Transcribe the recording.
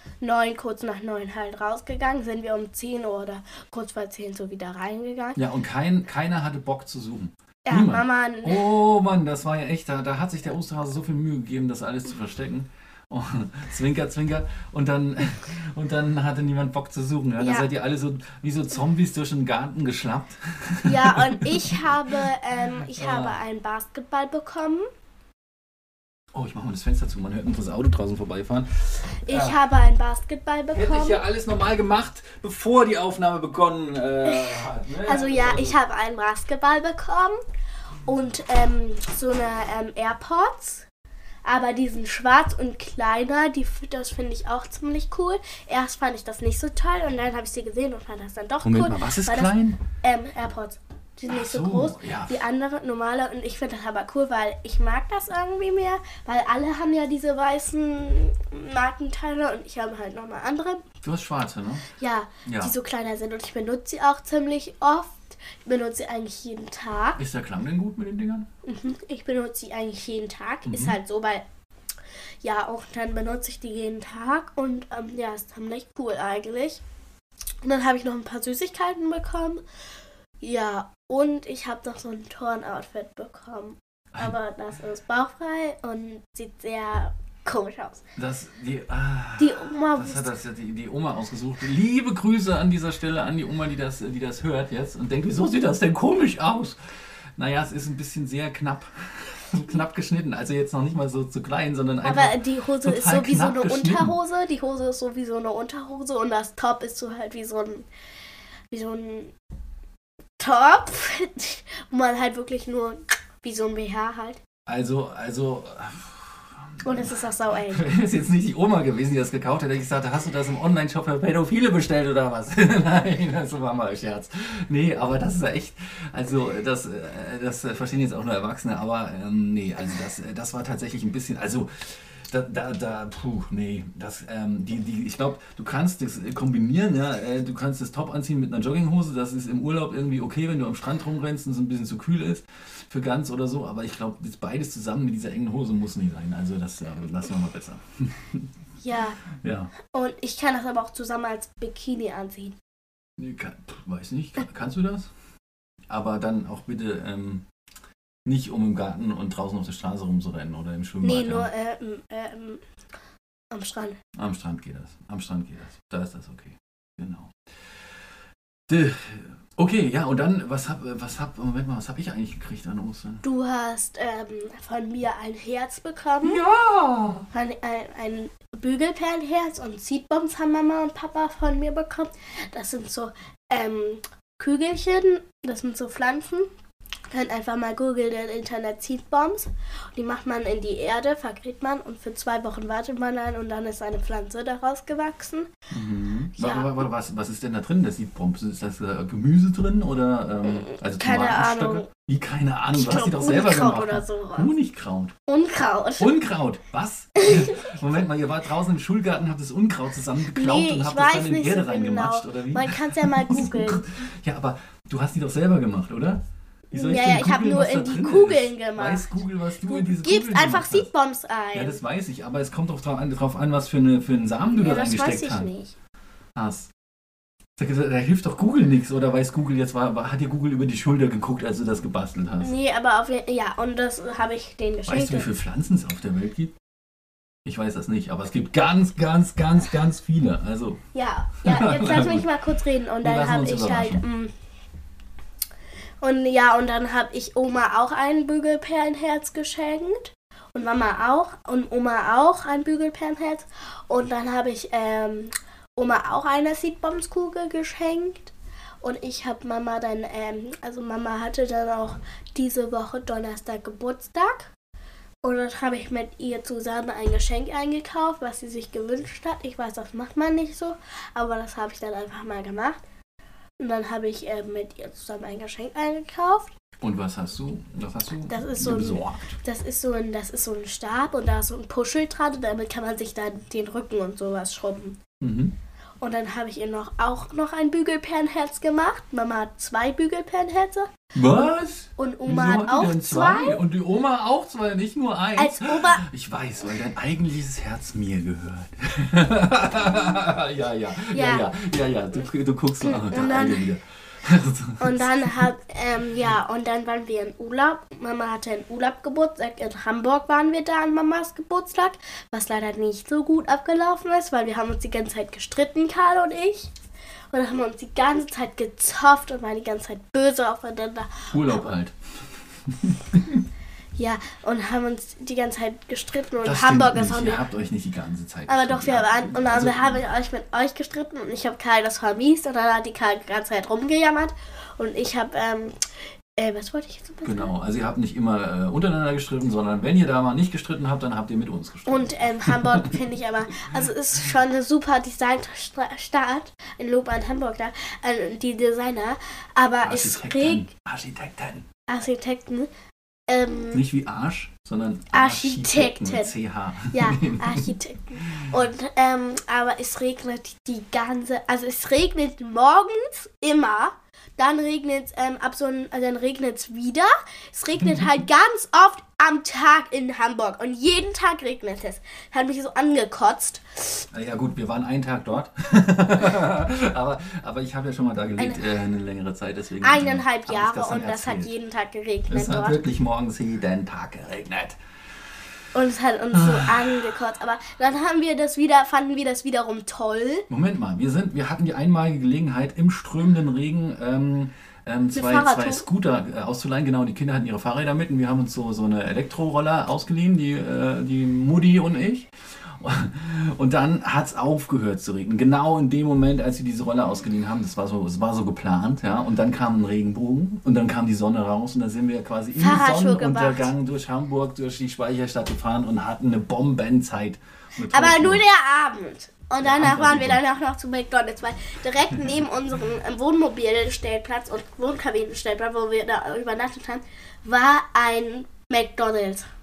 Neun, kurz nach neun halt rausgegangen, sind wir um zehn Uhr oder kurz vor zehn so wieder reingegangen. Ja, und kein, keiner hatte Bock zu suchen. Ja, Niemand. Mama, n- Oh Mann, das war ja echt. Da, da hat sich der Osterhase so viel Mühe gegeben, das alles zu verstecken. Oh, zwinker, zwinker. Und dann, und dann hatte niemand Bock zu suchen. Ja, Da Ja. seid ihr alle so wie so Zombies durch den Garten geschlappt. ja, und ich habe, ähm, ich Ah. habe einen Basketball bekommen. Oh, ich mache mal das Fenster zu. Man hört noch das Auto draußen vorbeifahren. Ich Ja. habe einen Basketball Hätte ich bekommen. ja alles normal gemacht, bevor die Aufnahme begonnen äh, hat. Ne? Also ja, ich habe einen Basketball bekommen und ähm, so eine ähm, AirPods. Aber die sind schwarz und kleiner, die, f- das finde ich auch ziemlich cool. Erst fand ich das nicht so toll und dann habe ich sie gesehen und fand das dann doch Moment cool. mal, was ist weil klein? Das, ähm, AirPods. Die sind Ach nicht so, so, groß ja. wie andere normale und ich finde das aber cool, weil ich mag das irgendwie mehr, weil alle haben ja diese weißen Markenteile und ich habe halt nochmal andere. Du hast schwarze, ne? Ja, Ja. die so kleiner sind und ich benutze sie auch ziemlich oft. Ich benutze sie eigentlich jeden Tag. Ist der Klang denn gut mit den Dingern? Mhm. Ich benutze sie eigentlich jeden Tag. Ist Mhm. halt so, weil ja, auch dann benutze ich die jeden Tag und ähm, ja, ist ziemlich cool eigentlich. Und dann habe ich noch ein paar Süßigkeiten bekommen. Ja, und ich habe noch so ein Turn-Outfit bekommen. Aber das ist bauchfrei und sieht sehr komisch aus. Das, die, ah, Die Oma das hat wusste. das ja die, die Oma ausgesucht. Liebe Grüße an dieser Stelle an die Oma, die das, die das hört jetzt und denkt, wieso sieht das denn komisch aus? Naja, es ist ein bisschen sehr knapp, knapp geschnitten. Also jetzt noch nicht mal so zu klein, sondern einfach. Aber die Hose ist total so wie so knapp eine geschnitten. Unterhose. Die Hose ist so wie so eine Unterhose und das Top ist so halt wie so ein wie so ein Top, wo man halt wirklich nur wie so ein BH halt. Also, also. Und es ist auch sau eng. Wäre es jetzt nicht die Oma gewesen, die das gekauft hätte, hätte ich gesagt, hast du das im Online-Shop für Pädophile bestellt oder was? Nein, das war mal ein Scherz. Nee, aber das ist ja echt, also das, äh, das äh, verstehen jetzt auch nur Erwachsene, aber ähm, nee, also das, äh, das war tatsächlich ein bisschen, also da, da, da, puh, nee, das, ähm, die, die, ich glaube, du kannst das äh, kombinieren, ja, äh, du kannst das Top anziehen mit einer Jogginghose, das ist im Urlaub irgendwie okay, wenn du am Strand rumrennst und es ein bisschen zu kühl ist für ganz oder so, aber ich glaube, das beides zusammen mit dieser engen Hose muss nicht sein, also das äh, lassen wir mal besser. Ja. Ja, Und ich kann das aber auch zusammen als Bikini anziehen. nee, kann, pff, weiß nicht, kann, kannst du das? Aber dann auch bitte ähm, nicht um im Garten und draußen auf der Straße rumzurennen oder im Schwimmbad. Nee, ja. nur äh, m- äh, m- am Strand. Am Strand geht das. Am Strand geht das. Da ist das okay. Genau. D- Okay, ja, und dann, was hab, was hab, Moment mal, was hab ich eigentlich gekriegt an Ostern? Du hast ähm, von mir ein Herz bekommen. Ja! Ein, ein, ein Bügelperlenherz und Seedbombs haben Mama und Papa von mir bekommen. Das sind so ähm, Kügelchen, das sind so Pflanzen. Könnt einfach mal googeln im Internet Seedbombs. Und Die macht man in die Erde, vergräbt man und für zwei Wochen wartet man dann und dann ist eine Pflanze daraus gewachsen. Mhm. Ja. Warte, warte, warte, was, was ist denn da drin? Das sieht Pomps. Ist das äh, Gemüse drin oder ähm, also Äh, Keine Tomatenstöcke? Ahnung. Wie keine Ahnung, Ich du hast die glaub, doch selber Unkraut gemacht. ne? oder sowas. Honigkraut. Unkraut. Unkraut. Was? Moment mal, ihr wart draußen im Schulgarten, habt das Unkraut zusammengeklaut Nee, und ich habt das weiß dann in die nicht Erde so reingematscht, genau. oder wie? Man kann es ja mal googeln. Ja, aber du hast die doch selber gemacht, oder? Wie soll ich Ja, denn ja, ich hab googeln, nur was da in die drin ist? Kugeln gemacht. Weiß Google, was du Du in diese gibst Kugeln einfach gemacht hast? Seedbombs ein. Ja, das weiß ich, aber es kommt doch drauf an, drauf an was für, eine, für einen Samen du Ja, da das weiß reingesteckt ich hast. nicht. hast. Da, da hilft doch Google nichts, oder weiß Google jetzt, war, hat dir Google über die Schulter geguckt, als du das gebastelt hast? Nee, aber auf jeden Ja, und das habe ich denen geschenkt. weißt du, wie viele Pflanzen es auf der Welt gibt? Ich weiß das nicht, aber es gibt ganz, ganz, ganz, ganz viele. Also, Ja, ja, jetzt lass mich mal kurz reden. Und Wir dann lassen habe uns ich halt. überraschen. mm, Und ja, und dann habe ich Oma auch ein Bügelperlenherz geschenkt. Und Mama auch. Und Oma auch ein Bügelperlenherz. Und dann habe ich ähm, Oma auch eine Seedbombskugel geschenkt. Und ich habe Mama dann, ähm, also Mama hatte dann auch diese Woche Donnerstag Geburtstag. Und dann habe ich mit ihr zusammen ein Geschenk eingekauft, was sie sich gewünscht hat. Ich weiß, das macht man nicht so, aber das habe ich dann einfach mal gemacht. Und dann habe ich äh, mit ihr zusammen ein Geschenk eingekauft. und was hast du? Was hast du Das ist dir so ein- besorgt? Das ist so ein, das ist so ein Stab und da ist so ein Puschel dran und damit kann man sich dann den Rücken und sowas schrubben. Mhm. Und dann habe ich ihr noch auch noch ein Bügelperlenherz gemacht. Mama hat zwei Bügelperlenherze Was? und Oma Wieso hat hat die auch denn zwei. Und die Oma auch zwei, nicht nur eins. Als Oma Ich weiß, weil dein eigentliches Herz mir gehört. ja, ja, ja, ja, Ja. ja, ja, du, du guckst so, ah, da Und dann- eine wieder. Und dann hat, ähm, ja, und dann waren wir in Urlaub. Mama hatte einen Urlaub Geburtstag. In Hamburg waren wir da an Mamas Geburtstag, was leider nicht so gut abgelaufen ist, weil wir haben uns die ganze Zeit gestritten, Karl und ich. Und dann haben wir uns die ganze Zeit gezofft und waren die ganze Zeit böse aufeinander. Urlaub halt. Ja, und haben uns die ganze Zeit gestritten. Und Das Hamburg stimmt ist auch nicht. Ihr nicht. habt euch nicht die ganze Zeit. Aber doch, wir gestritten. waren, und dann Also, habe ich euch mit euch gestritten und ich habe Karl das vermiest und dann hat die Karl die ganze Zeit rumgejammert und ich habe, ähm, äh, was wollte ich jetzt noch sagen? Genau, also ihr habt nicht immer äh, untereinander gestritten, sondern wenn ihr da mal nicht gestritten habt, dann habt ihr mit uns gestritten. Und ähm, Hamburg finde ich aber, also ist schon eine super Designstadt. Ein Lob an Hamburg da, an die Designer. Aber es Architekten. regt Architekten. Architekten. Ähm, Nicht wie Arsch, sondern Architekten. Architekten. CH. ja, Architekten. Und ähm, aber es regnet die ganze, also es regnet morgens immer. Dann regnet es ähm, ab so einem, also dann regnet es wieder. Es regnet halt ganz oft am Tag in Hamburg und jeden Tag regnet es. Hat mich so angekotzt. Na Ja gut, wir waren einen Tag dort. aber, aber ich habe ja schon mal da gelebt, eine, äh, eine längere Zeit. Deswegen, äh, eineinhalb hab ich Jahre dann und das hat erzählt. jeden Tag geregnet Es hat dort. wirklich morgens jeden Tag geregnet. Und es hat uns so Ah. angekotzt. Aber dann haben wir das wieder, fanden wir das wiederum toll. Moment mal, wir, sind, wir hatten die einmalige Gelegenheit, im strömenden Regen ähm, ähm, zwei, Fahrradtour. zwei Scooter äh, auszuleihen. Genau, die Kinder hatten ihre Fahrräder mit und wir haben uns so, so eine Elektroroller ausgeliehen, die, äh, die Mutti und ich. Und dann hat es aufgehört zu regnen. Genau in dem Moment, als wir diese Roller ausgeliehen haben, das war so, es war so geplant, ja. Und dann kam ein Regenbogen und dann kam die Sonne raus und dann sind wir quasi im Fahrradtour Sonnenuntergang durch Hamburg, durch die Speicherstadt gefahren und hatten eine Bombenzeit. Eine Aber tolle nur Tour. der Abend. Und danach Abend war waren wir super. danach noch zu McDonalds, weil direkt neben unserem ähm, Wohnmobilstellplatz und Wohnkabinenstellplatz, wo wir da übernachtet haben, war ein McDonalds.